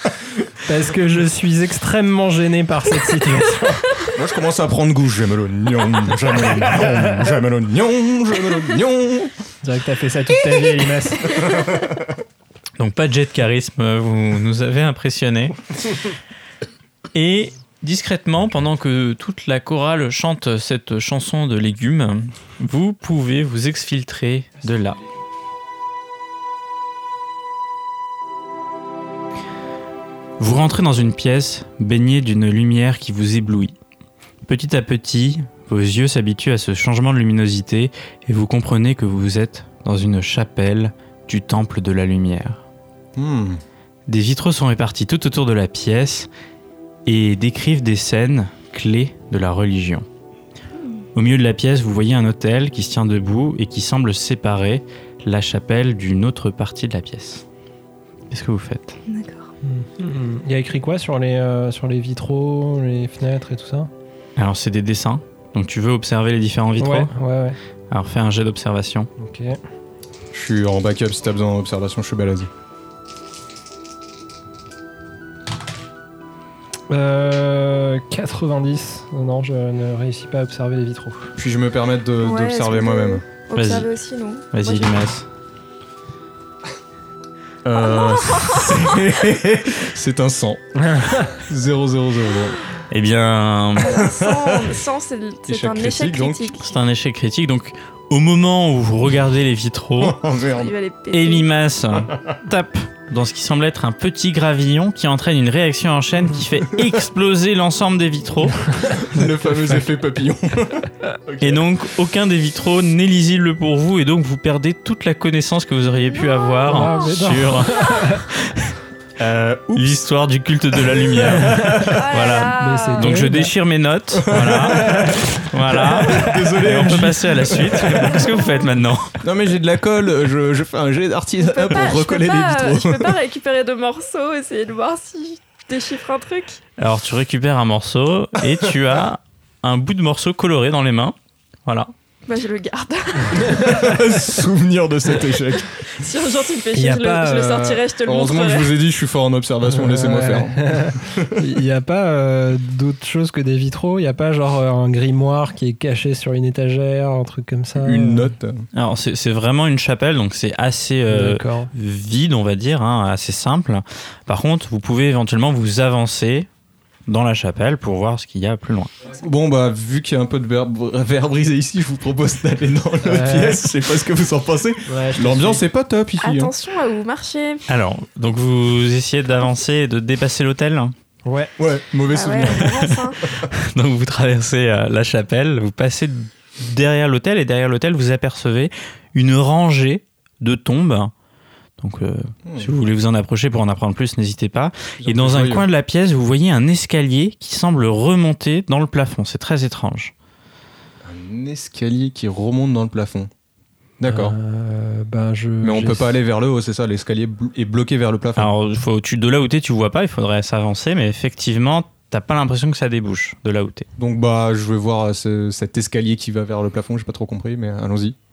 Parce que je suis extrêmement gêné par cette situation. Moi, je commence à prendre goût. J'aime l'oignon, j'aime l'oignon, j'aime l'oignon, j'aime l'oignon. Je dirais que t'as fait ça toute ta vie, Elimas. Donc pas de jet de charisme, euh, vous nous avez impressionné. Et discrètement, pendant que toute la chorale chante cette chanson de légumes, vous pouvez vous exfiltrer de là. Vous rentrez dans une pièce baignée d'une lumière qui vous éblouit. Petit à petit, vos yeux s'habituent à ce changement de luminosité et vous comprenez que vous êtes dans une chapelle du temple de la lumière. Hmm. Des vitraux sont répartis tout autour de la pièce et décrivent des scènes clés de la religion. Au milieu de la pièce, vous voyez un autel qui se tient debout et qui semble séparer la chapelle d'une autre partie de la pièce. Qu'est-ce que vous faites D'accord. Hmm. Il y a écrit quoi sur les, euh, sur les vitraux, les fenêtres et tout ça Alors, c'est des dessins. Donc, tu veux observer les différents vitraux Ouais, ouais, ouais. Alors, fais un jet d'observation. Ok. Je suis en backup si t'as besoin d'observation, je suis baladé. Euh, 90. Non, je ne réussis pas à observer les vitraux. Puis je me permets de- Ouais, d'observer est-ce que moi-même. Observer aussi non. Moi, Vas-y, j'ai- Limas. Oh Euh, c'est- c'est un 100. 0, 0, 0. Eh bien, Sans, sans, c'est c'est Échec un échec critique, donc. critique. c'est un échec critique. Donc, au moment où vous regardez les vitraux, Oh merde. Il va les péter. Et Limace tape hein. dans ce qui semble être un petit gravillon qui entraîne une réaction en chaîne qui fait exploser l'ensemble des vitraux. Le fameux effet papillon. Et donc, aucun des vitraux n'est lisible pour vous et donc vous perdez toute la connaissance que vous auriez pu avoir Ah, mais non. sur Euh, l'histoire du culte de la lumière. Voilà. Mais Ah c'est Donc je horrible. déchire mes notes. Voilà. Voilà. Désolé, Et on peut passer à la suite. Qu'est-ce que vous faites maintenant Non mais j'ai de la colle, je, je fais un jet d'artisanat Pas- Ah, pour je peux recoller les pas- vitraux. Je peux pas récupérer de morceaux, essayer de voir si je déchiffre un truc. Alors tu récupères un morceau et tu as un bout de morceau coloré dans les mains. Voilà. Bah je le garde. Souvenir de cet échec. Si un jour tu me fais Il y chier, a je, le- pas, je le euh, sortirai, je te le Heureusement que je montrerai. vous ai dit, je suis fort en observation, laissez-moi Ouais. faire. Il n'y a pas euh, d'autre chose que des vitraux. Il n'y a pas genre euh, un grimoire qui est caché sur une étagère, un truc comme ça. Une note. Alors c'est c'est vraiment une chapelle, donc c'est assez euh, D'accord. vide, on va dire, hein, assez simple. Par contre, vous pouvez éventuellement vous avancer dans la chapelle pour voir ce qu'il y a plus loin. Bon, bah, vu qu'il y a un peu de verre, verre brisé ici, je vous propose d'aller dans l'autre Ouais. pièce. Je sais pas ce que vous en pensez. Ouais, je te L'ambiance est pas top ici. hein. Attention à où vous marchez. Alors, donc vous essayez d'avancer et de dépasser l'hôtel. suis. Ouais. Ouais, mauvais Ah souvenir. ouais, on avance, hein. Donc vous traversez euh, la chapelle, vous passez derrière l'hôtel et derrière l'hôtel vous apercevez une rangée de tombes. Donc euh, si vous voulez vous en approcher pour en apprendre plus, n'hésitez pas. Et dans un joyeux. coin de la pièce, vous voyez un escalier qui semble remonter dans le plafond. C'est très étrange. Un escalier qui remonte dans le plafond. D'accord. Euh, ben, je, Mais on peut j'essa- pas aller vers le haut, c'est ça, l'escalier bl- est bloqué vers le plafond. Alors il faut, tu, de là où t'es, tu vois pas, il faudrait s'avancer, mais effectivement, t'as pas l'impression que ça débouche de là où t'es. Donc bah je vais voir euh, ce- cet escalier qui va vers le plafond, j'ai pas trop compris, mais euh, allons-y.